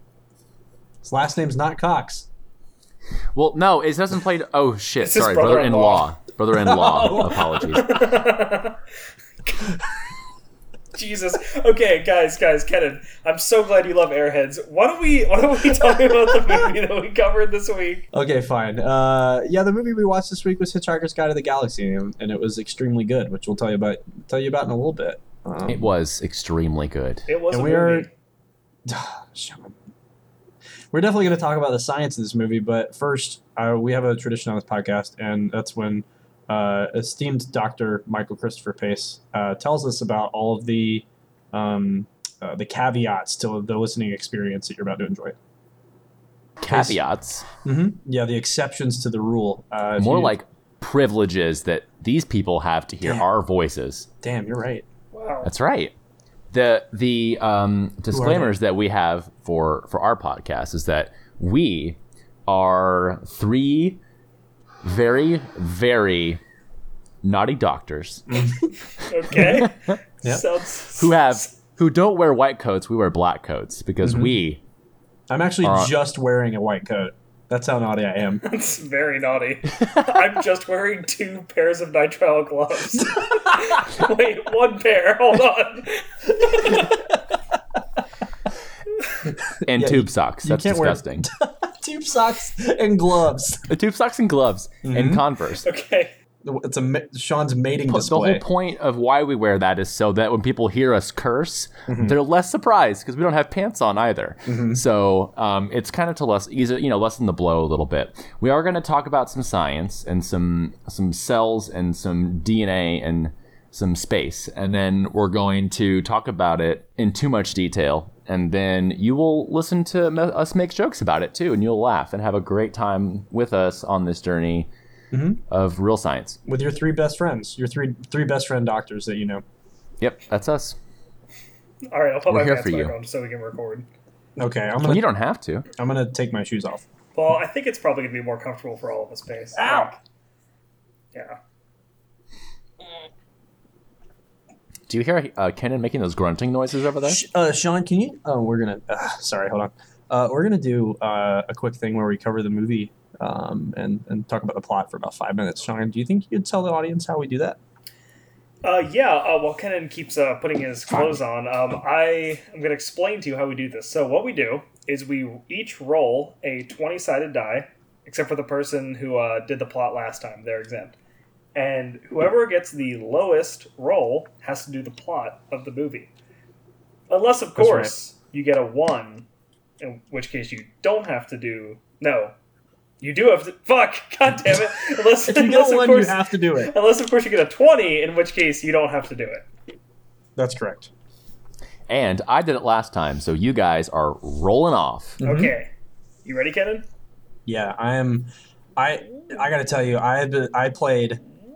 His last name's not Cox. Well, no, it doesn't play. Oh shit! It's his sorry, brother-in-law. Brother-in-law. Apologies. Jesus. Okay, guys, guys, Kenan, I'm so glad you love Airheads. Why don't we why don't we talk about the movie that we covered this week? Okay, fine. Uh, yeah, the movie we watched this week was Hitchhiker's Guide to the Galaxy, and and it was extremely good, which we'll tell you about tell you about in a little bit. Um, It was extremely good. It was And a we are- movie. Shaman. We're definitely going to talk about the science of this movie, but first, uh, we have a tradition on this podcast, and that's when uh, esteemed Dr. Michael Christopher Pace uh, tells us about all of the um, uh, the caveats to the listening experience that you're about to enjoy. Caveats. Mm-hmm. Yeah, the exceptions to the rule. Uh, if More you- like privileges that these people have to hear Damn. our voices. damn, you're right. Wow. That's right. The the um, disclaimers that we have for for our podcast is that we are three very very naughty doctors Okay. Yep. Sounds who have who don't wear white coats. We wear black coats because Mm-hmm. we I'm actually Uh, just wearing a white coat. That's how naughty I am. sounds very naughty. I'm just wearing two pairs of nitrile gloves. Wait, one pair. Hold on. and Yeah, tube socks. That's can't wear- disgusting. Tube socks and gloves. The tube socks and gloves Mm-hmm. and Converse. Okay. It's a ma- Sean's mating But the display. whole point of why we wear that is so that when people hear us curse, they're less surprised because we don't have pants on either. So um, it's kind of to less, ease- you know, lessen the blow a little bit. We are going to talk about some science and some some cells and some DNA and some space, and then we're going to talk about it in too much detail. And then you will listen to me- us make jokes about it too, and you'll laugh and have a great time with us on this journey of real science. with your three best friends, your three three best friend doctors that you know. Yep, that's us. All right, I'll put We're my here pants for back you. on so we can record. Okay, I'm Well, gonna you don't have to. I'm gonna take my shoes off. Well, I think it's probably going to be more comfortable for all of us, Pace. Ow! Yeah. Do you hear uh, Kenan making those grunting noises over there? Sh- Uh, Sean, can you? Oh, we're gonna. Uh, sorry, hold on. Uh, we're gonna do uh, a quick thing where we cover the movie um, and and talk about the plot for about five minutes. Sean, do you think you could tell the audience how we do that? Uh, yeah, uh, while Kenan keeps uh, putting his clothes on, um, I am going to explain to you how we do this. So, what we do is we each roll a 20 sided die, except for the person who uh, did the plot last time. They're exempt. And whoever gets the lowest roll has to do the plot of the movie. Unless, of That's course, you get a 1, in which case you don't have to do. No. You do have to. Fuck! God damn it! Unless, If you unless get of one, you course, have to do it. Unless, of course, you get a 20, in which case you don't have to do it. That's correct. And I did it last time, so you guys are rolling off. Mm-hmm. Okay. You ready, Kenan? Yeah, I am. I I gotta tell you, I have been, I played